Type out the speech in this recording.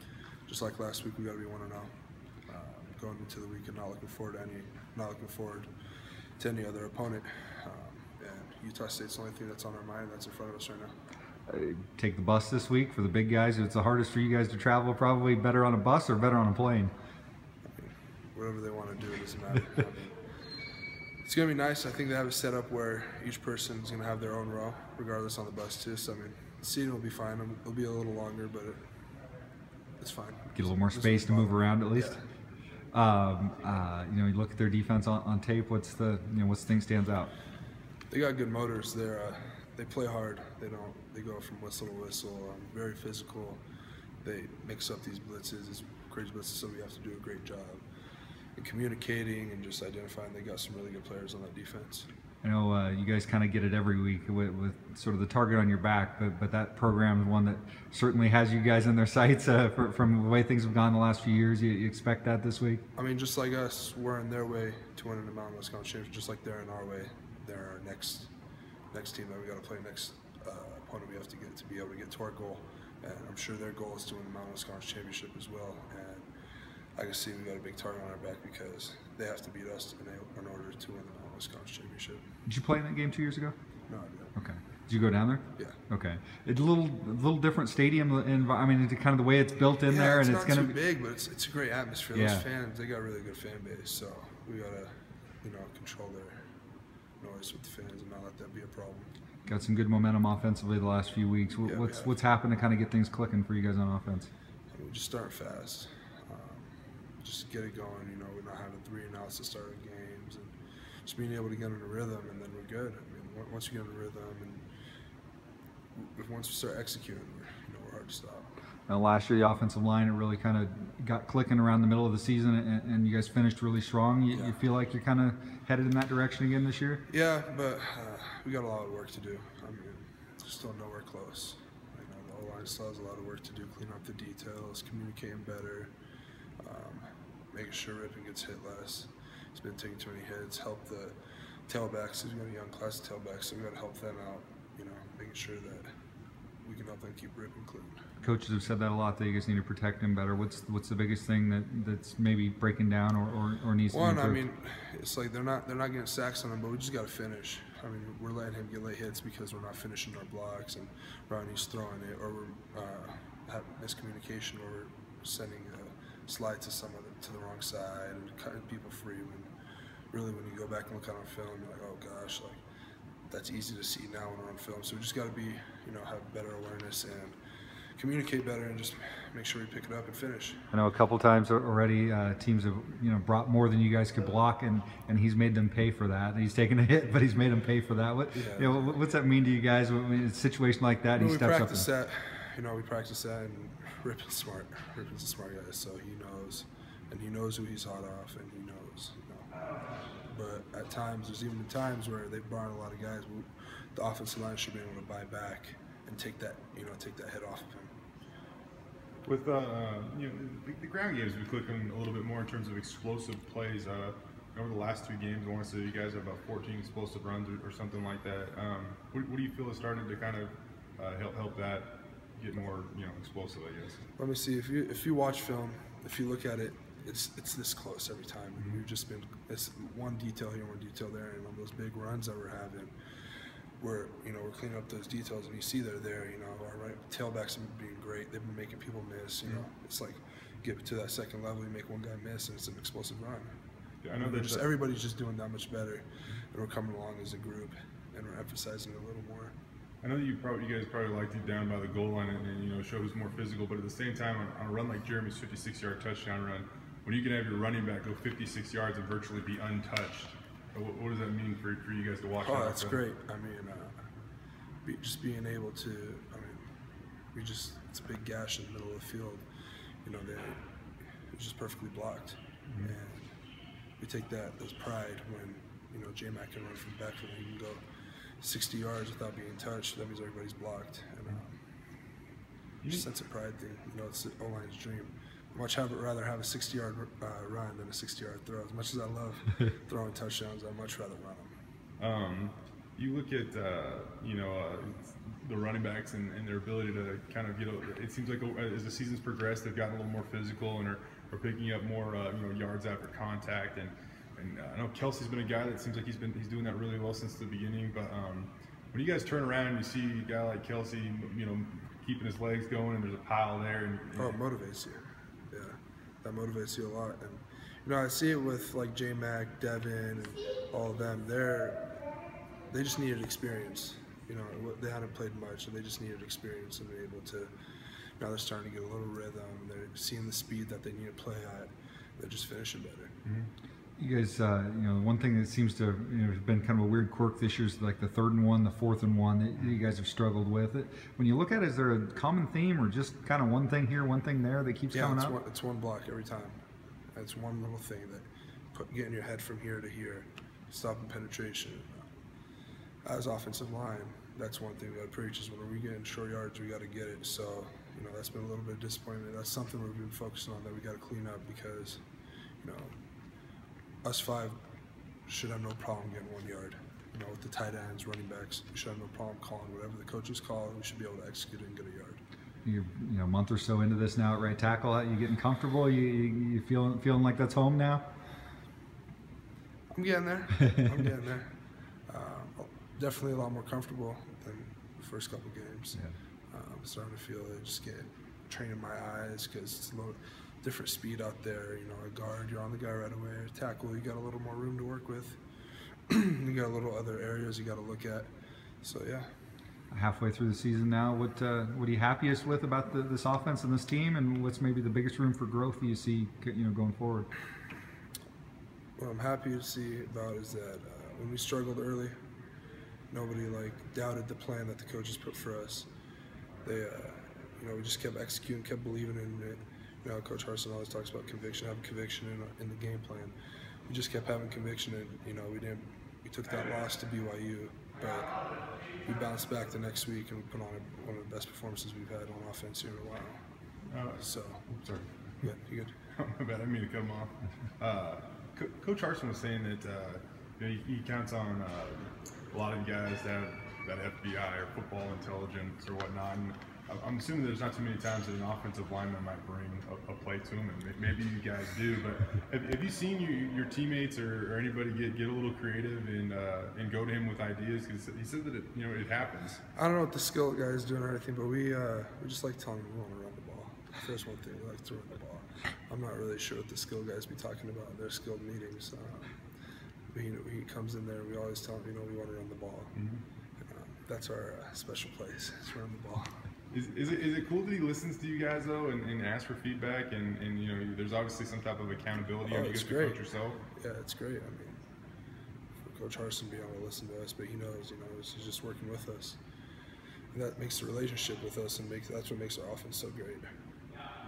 just like last week, we got to be one and zero. Um, going into the weekend, not looking forward to any, not looking forward to any other opponent. Um, and Utah State's the only thing that's on our mind that's in front of us right now. Uh, take the bus this week for the big guys. It's the hardest for you guys to travel. Probably better on a bus or better on a plane. Whatever they want to do, it doesn't matter. I mean, it's gonna be nice. I think they have a setup where each person is gonna have their own row, regardless on the bus too. So I mean, the seating will be fine. It'll be a little longer, but it, it's fine. Get a little more space to move around at least. Yeah. Um, uh, you know, you look at their defense on, on tape. What's the you know what's the thing stands out? They got good motors. They're uh, they play hard. They don't. They go from whistle to whistle. Um, very physical. They mix up these blitzes, these crazy blitzes. So we have to do a great job in communicating and just identifying. They got some really good players on that defense. I know uh, you guys kind of get it every week with, with, sort of the target on your back, but but that program is one that certainly has you guys in their sights uh, for, from the way things have gone the last few years. You, you, expect that this week? I mean, just like us, we're in their way to winning the Mountain West Conference Championship, just like they're in our way. They're our next next team that we got to play next uh, opponent we have to get to be able to get to our goal. And I'm sure their goal is to win the Mountain West Conference Championship as well. And I can see we got a big target on our back because they have to beat us in, order to win the Conference Championship. Did you play in that game two years ago? No, I didn't. Okay. Did you go down there? Yeah. Okay. It's a little, a little different stadium. In, I mean, kind of the way it's built in yeah, there, it's and it's going to be big, but it's, it's a great atmosphere. Yeah. Those fans, they got a really good fan base, so we gotta, you know, control their noise with the fans and not let that be a problem. Got some good momentum offensively the last few weeks. Yeah, what's what's happened to kind of get things clicking for you guys on offense? I mean, just start fast. Just get it going. You know, we're not having three and outs to start games, and just being able to get in a rhythm, and then we're good. I mean, once you get in a rhythm, and once we start executing, you know, we're hard to stop. Now, last year, the offensive line it really kind of got clicking around the middle of the season, and, and you guys finished really strong. You, yeah. you feel like you're kind of headed in that direction again this year? Yeah, but uh, we got a lot of work to do. I mean, still nowhere close. You know, the O line still has a lot of work to do, clean up the details, communicating better, um, making sure Rypien gets hit less. He's been taking too many hits. Help the tailbacks. He's got a young class of tailbacks, so we got to help them out. You know, making sure that we can help them keep Rypien clean. Coaches have said that a lot. That you guys need to protect him better. What's what's the biggest thing that that's maybe breaking down or, or, or needs One, to be I mean, it's like they're not they're not getting sacks on him, but we just got to finish. I mean, we're letting him get late hits because we're not finishing our blocks, and Ronnie's throwing it, or we're uh, having miscommunication, or we're sending a slide to some the, to the wrong side and cutting people free. When really, when you go back and look at on film, you're like, oh gosh, like that's easy to see now when we're on film. So we just got to be, you know, have better awareness and communicate better and just make sure we pick it up and finish. I know a couple times already uh, teams have you know brought more than you guys could block, and, and he's made them pay for that. He's taken a hit, but he's made them pay for that. What yeah. you know, what's that mean to you guys? When in a situation like that, when he steps up. We practice that. You know, we practice that, and Rypien's smart. Rypien's a smart guy, so he knows, and he knows who he's hot off, and he knows. You know. But at times, there's even times where they've brought a lot of guys. The offensive line should be able to buy back and take that, you know, take that hit off of him. With uh, you know, the, the, ground games, we clicking a little bit more in terms of explosive plays. Uh, over the last two games, I want to say you guys have about 14 explosive runs or, or something like that. Um, what, what, do you feel is starting to kind of uh, help help that get more you know explosive? I guess. Let me see. If you if you watch film, if you look at it, it's it's this close every time. Mm-hmm. We've just been it's one detail here, one detail there, and on those big runs that we're having we're you know we're cleaning up those details, and you see they're there. You know, our right tailbacks have been being great. They've been making people miss. You know, it's like get to that second level, you make one guy miss, and it's an explosive run. Yeah, I know that just everybody's just doing that much better, and we're coming along as a group, and we're emphasizing a little more. I know that you probably you guys probably like to down by the goal line and, and, you know show who's more physical, but at the same time, on, on a run like Jeremy's 56-yard touchdown run, when you can have your running back go 56 yards and virtually be untouched, what, what, does that mean for, for you guys to watch? Oh, that's great. I mean, uh, be, just being able to, I mean, we just, it's a big gash in the middle of the field. You know, they, it's just perfectly blocked. Mm-hmm. And we take that as pride when, you know, J-Mac can run from back and he can go 60 yards without being touched. That means everybody's blocked. And um, just sense of pride thing. You know, it's the O-line's dream. much have, rather have a 60 yard uh, run than a 60 yard throw. As much as I love throwing touchdowns, I'd much rather run them. Um, you look at uh, you know uh, the running backs and, and, their ability to kind of get. It seems like uh, as the seasons progress, they've gotten a little more physical and are, are picking up more uh, you know yards after contact. And, and uh, I know Kelsey's been a guy that seems like he's been he's doing that really well since the beginning. But um, when you guys turn around and you see a guy like Kelsey, you know, keeping his legs going, and there's a pile there, and, and oh, it motivates you. Yeah, that motivates you a lot. And you know, I see it with like J Mac, Devin, and all of them. They're they just needed experience. You know, they hadn't played much, and they just needed experience and be able to. Now they're starting to get a little rhythm. They're seeing the speed that they need to play at. They're just finishing better. Mm-hmm. You guys, uh, you know, one thing that seems to you know been kind of a weird quirk this year is like the third and one, the fourth and one that you guys have struggled with. It when you look at, it, is there a common theme or just kind of one thing here, one thing there that keeps yeah, coming it's up? One, it's one block every time. It's one little thing that put getting your head from here to here, stopping penetration as offensive line, that's one thing we got to preach is when we get in short yards, we got to get it. So, you know, that's been a little bit of disappointment. That's something we've been focusing on that we got to clean up because, you know, us five should have no problem getting one yard. You know, with the tight ends, running backs, we should have no problem calling whatever the coaches call. We should be able to execute it and get a yard. You're you know a month or so into this now at right tackle. Are You getting comfortable? You you, feeling feeling like that's home now? I'm getting there. I'm getting there definitely a lot more comfortable than the first couple games. Yeah. Um, starting to feel it, just get training my eyes because it's a little different speed out there. You know, a guard, you're on the guy right away. A tackle, you got a little more room to work with. you got a little other areas you got to look at. So yeah. Halfway through the season now, what uh, what are you happiest with about the, this offense and this team, and what's maybe the biggest room for growth you see, you know, going forward? What I'm happy to see about is that uh, when we struggled early, nobody like doubted the plan that the coaches put for us. They, uh, you know, we just kept executing, kept believing in it. You know, Coach Harsin always talks about conviction, having conviction in, in the game plan. We just kept having conviction, and you know, we didn't. We took that loss to BYU, but we bounced back the next week and we put on a, one of the best performances we've had on offense here in a while. Uh, so, sorry. Good, you good? My bad. I didn't mean to cut him off. Uh, Co- Coach Harsin was saying that uh, you know, he, he, counts on uh, a lot of guys that have that FBI or football intelligence or whatnot. And I'm assuming there's not too many times that an offensive lineman might bring a, a play to him, and maybe you guys do. But have, have you seen you, your teammates or, or, anybody get, get a little creative and uh, and go to him with ideas? Because he said that it you know it happens. I don't know what the skill guy is doing or anything, but we uh, we just like telling him we want to run the ball. First one thing, we like to run the ball. I'm not really sure what the skill guys be talking about in their skilled meetings. Uh, he, he comes in there. We always tell him, you know, we want to run the ball. Mm-hmm. Uh, that's our uh, special place. It's run the ball. Is, is, it, is it cool that he listens to you guys though and, and asks for feedback and, and you know there's obviously some type of accountability oh, you get to coach yourself. Yeah, it's great. I mean, for Coach Harsin being able to listen to us, but he knows, you know, he's just working with us. And that makes the relationship with us and makes that's what makes our offense so great.